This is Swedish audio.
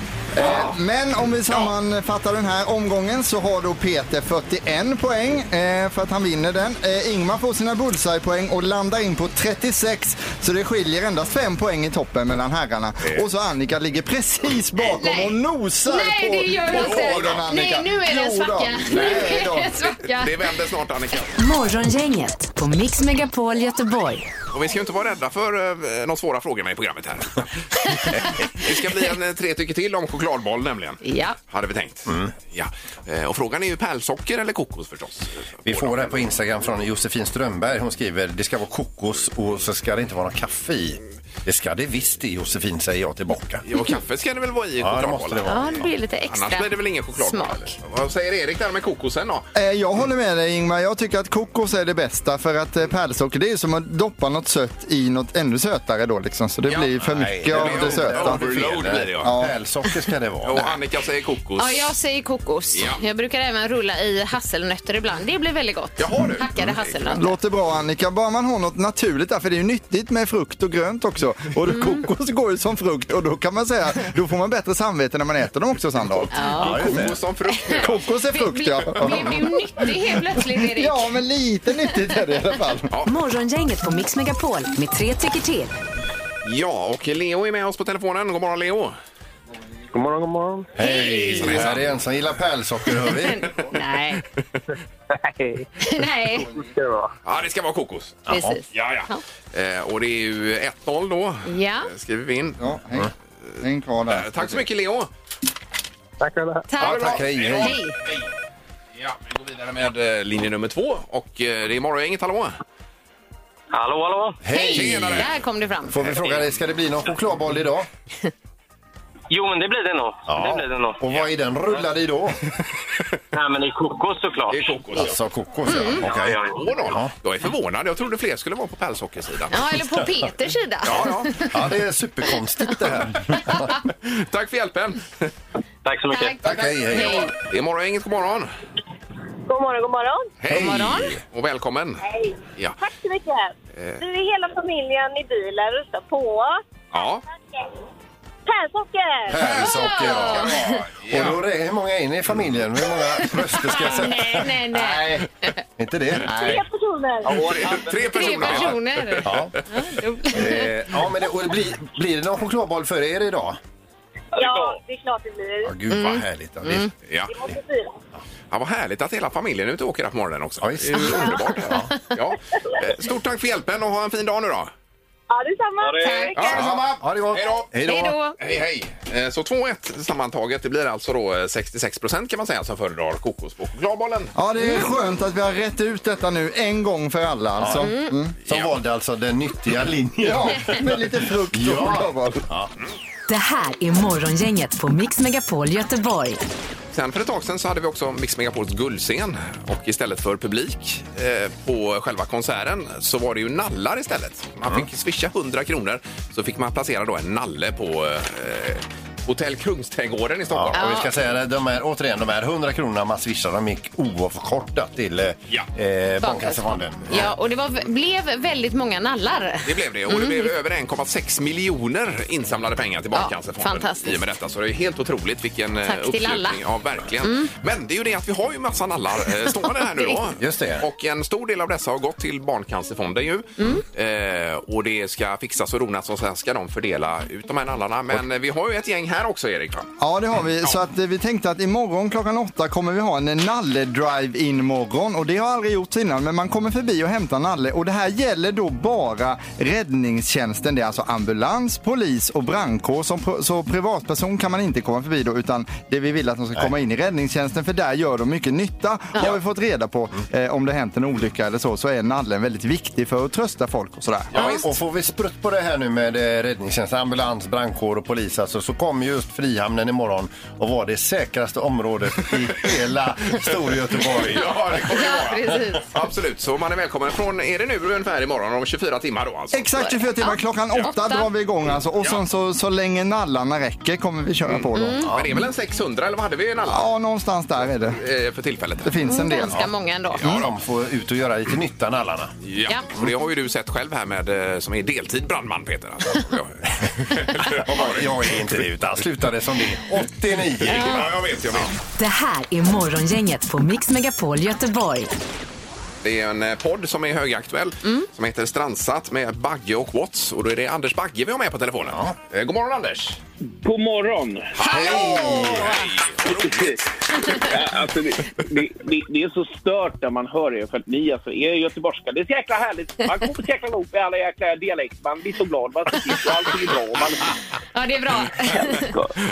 Eh, Men om vi sammanfattar den här omgången så har då Peter 41 poäng eh, för att han vinner den. Eh, Ingmar får sina bullseye-poäng och landar in på 36 så det skiljer endast 5 poäng i toppen mellan herrarna. Och så Annika ligger precis bakom Nej. och nosar Nej, på, det gör jag på inte. orden, Annika. Nej, nu är det en Jo då. svacka. Nu Nej är det då. en svacka. Det vänder snart Annika. Morgongänget på Mix Megapol Göteborg. Och vi ska ju inte vara rädda för eh, de svåra frågorna i programmet här. det ska bli en eh, tre tycker till om chokladboll nämligen. Ja. Hade vi tänkt. Mm. Ja. Eh, Och frågan är ju pärlsocker eller kokos förstås. Vi får det här på Instagram från Josefin Strömberg. Hon skriver det ska vara kokos och så ska det inte vara någon kaffe i. Det ska det visst det Josefin, säger jag tillbaka. Ja, och kaffe ska det väl vara i Ja, det chokladbollen? måste det vara. Ja, det blir lite extra Annars blir det väl ingen chokladboll? smak. eller? Vad säger Erik där med kokosen då? Eh, Jag håller med dig Ingmar. Jag tycker att kokos är det bästa för att eh, pärlsocker det är ju som att doppa något sött i något ännu sötare då liksom. Så det blir för nej, mycket av blir det over- söta. Overload blir det ja. Ja. Pärlsocker ska det vara. Och Annika säger kokos. Ja, jag säger kokos. Ja. Jag brukar även rulla i hasselnötter ibland. Det blir väldigt gott. Jaha, du. Hackade Mm. hasselnötter. Låter bra Annika, bara man har något naturligt där, för det är ju nyttigt med frukt och grönt också. Och då kokos går ju som frukt och då kan man säga, då får man bättre samvete när man äter dem också Sandholt. Ja, kokos som frukt nu. Kokos är frukt Bli- ja. Blev du nyttig helt plötsligt, Erik? Ja, men lite nyttigt är det i alla fall. Morgongänget på Mix Megapol med tre tycker till. Ja, och Leo är med oss på telefonen. God morgon Leo! God morgon, god morgon. Hej! Det här är en som gillar pärlsocker, hör vi. Nej. Hej. Nej, Hur ska det vara? Ja, det ska vara kokos. precis. Ja, ja. Eh, och det är ju 1-0 då. Ja, Eh, Skriver vi in. Ja, häng, häng kvar Eh, där. Tack så mycket Leo! Tack själva. tack. Tack, hej, hej. Hej. Ja, vi går vidare med eh, linje nummer två och eh, det är morgongänget, hallå! Hallå, hallå. Hej. Där kom du fram. Får vi fråga dig, ska det bli någon chokladboll idag? Jo, men det blir det nog. Det blir det nog. Och vad är den rullad i då? Nej, men det är kokos såklart. Det är kokos. ja. Alltså kokos, ja. Mm. Okej. Ja, ja. 2-0. Jag är förvånad, jag trodde fler skulle vara på pärlsockersidan. Ja, eller på Peters sida. Ja, ja. Ja, det är superkonstigt det här. Tack för hjälpen! Tack så mycket. Tack, hej, hej. Det är Morgongänget, god morgon! God morgon, god morgon. Hej! God morgon. Och välkommen! Hej. Ja. eh. Tack så mycket. Vi är hela familjen i bilen rusar på. Ja. Pärlsocker! Pärlsocker, ja. Ja. Och då, är- hur många är ni i familjen? Hur många röster ska jag sätta? Nej, nej, nej. Inte det? Tre personer. Tre, Tre tre personer. personer. ja. Ja. Ja, dubbla. Eh, ja, men det, och det blir, blir det någon chokladboll för er idag? Ja, det är klart det Ja, blir. gud Mm. vad härligt. Ja, det- Mm. Ja. Vi måste fira. ja, vad härligt att hela familjen är ute och åker här på morgonen också. Ja, det visst. är ju underbart. Ja. Ja. Eh, Stort tack för hjälpen och ha en fin dag nu då. Ja, detsamma. Ja, detsamma. Ha det gott. Hej då. Hej Hej då. Hej, hej! Eh, Så 2-1 sammantaget. Det blir alltså då eh, 66 procent kan man säga som föredrar kokos på chokladbollen. Ja, det är skönt att vi har rätt ut detta nu en gång för alla alltså. Mm. Som valde alltså den nyttiga linjen. Ja, med lite frukt och chokladboll. Det här är Morgongänget på Mix Megapol Göteborg. Sen för ett tag sedan så hade vi också Mix Megapols guldscen och istället för publik eh, på själva konserten så var det ju nallar istället. Man fick swisha 100 kronor så fick man placera då en nalle på eh, Hotell Kungsträdgården i Stockholm. Ja, och vi ska säga det, de här, återigen, de här 100 kronorna man swishar, de gick oavkortat till eh, Ja. eh, Barncancerfonden. Ja, och det var, blev väldigt många nallar. Det blev det och det blev över 1,6 miljoner insamlade pengar till Barncancerfonden. Mm. Ja, fantastiskt. I och med detta. Så det är helt otroligt vilken eh, Tack till uppslutning. alla. Mm. Ja, verkligen. Men det är ju det att vi har ju massa nallar eh, stående här nu då. Just det. Och en stor del av dessa har gått till Barncancerfonden ju. Mm. Eh, och det ska fixas och donas och sen ska de fördela ut de här nallarna. Men eh, vi har ju ett gäng här också Erik. va? Ja, det har vi. Så att eh, vi tänkte att imorgon klockan åtta kommer vi ha en eh, nalle-drive-in morgon och det har aldrig gjorts innan, men man kommer förbi och hämtar nalle och det här gäller då bara räddningstjänsten. Det är alltså ambulans, polis och brandkår. Som pr- så privatperson kan man inte komma förbi då, utan det vi vill att de ska komma in i räddningstjänsten för där gör de mycket nytta. Har vi fått reda på eh, om det hänt en olycka eller så, så är nallen väldigt viktig för att trösta folk och sådär. Ja, och får vi sprutt på det här nu med eh, räddningstjänst, ambulans, brandkår och polis alltså, så kommer just Frihamnen imorgon och var det säkraste området i hela Storgöteborg. Ja, det kommer Ja, precis. Absolut, så man är välkommen från, är det nu ungefär imorgon om 24 timmar då alltså? Exakt 24 timmar, klockan åtta Åtta. drar vi igång alltså. Och sen så, så länge nallarna räcker kommer vi Mm. köra på dem. Men det är väl en 600 eller vad hade vi en alla Ja, någonstans där är det. eh, för tillfället? Det finns en del. Mm, Mm. Ganska många ändå. Ja, de får ut och göra lite nytta nallarna. Ja, Ja. och det har ju du sett själv här med eh, som är deltid brandman Peter. Alltså. Ja. Jag är inte det utan slutade som det. 89. ja, jag vet, jag vet. Det här är Morgongänget på Mix Megapol Göteborg. Det är en eh, podd som är högaktuell Mm. som heter Strandsatt med Bagge och Watts och då är det Anders Bagge vi har med på telefonen. Eh, God morgon Anders! God morgon! Hej! Ja, alltså, det, det, det, det är så stört när man hör er, för att ni alltså, är göteborgska. Det är så jäkla härligt. Man kommer så jäkla ihop med alla jäkla dialekter. Man blir så glad. Man sitter och allt är bra. Och man, Ja, det är bra.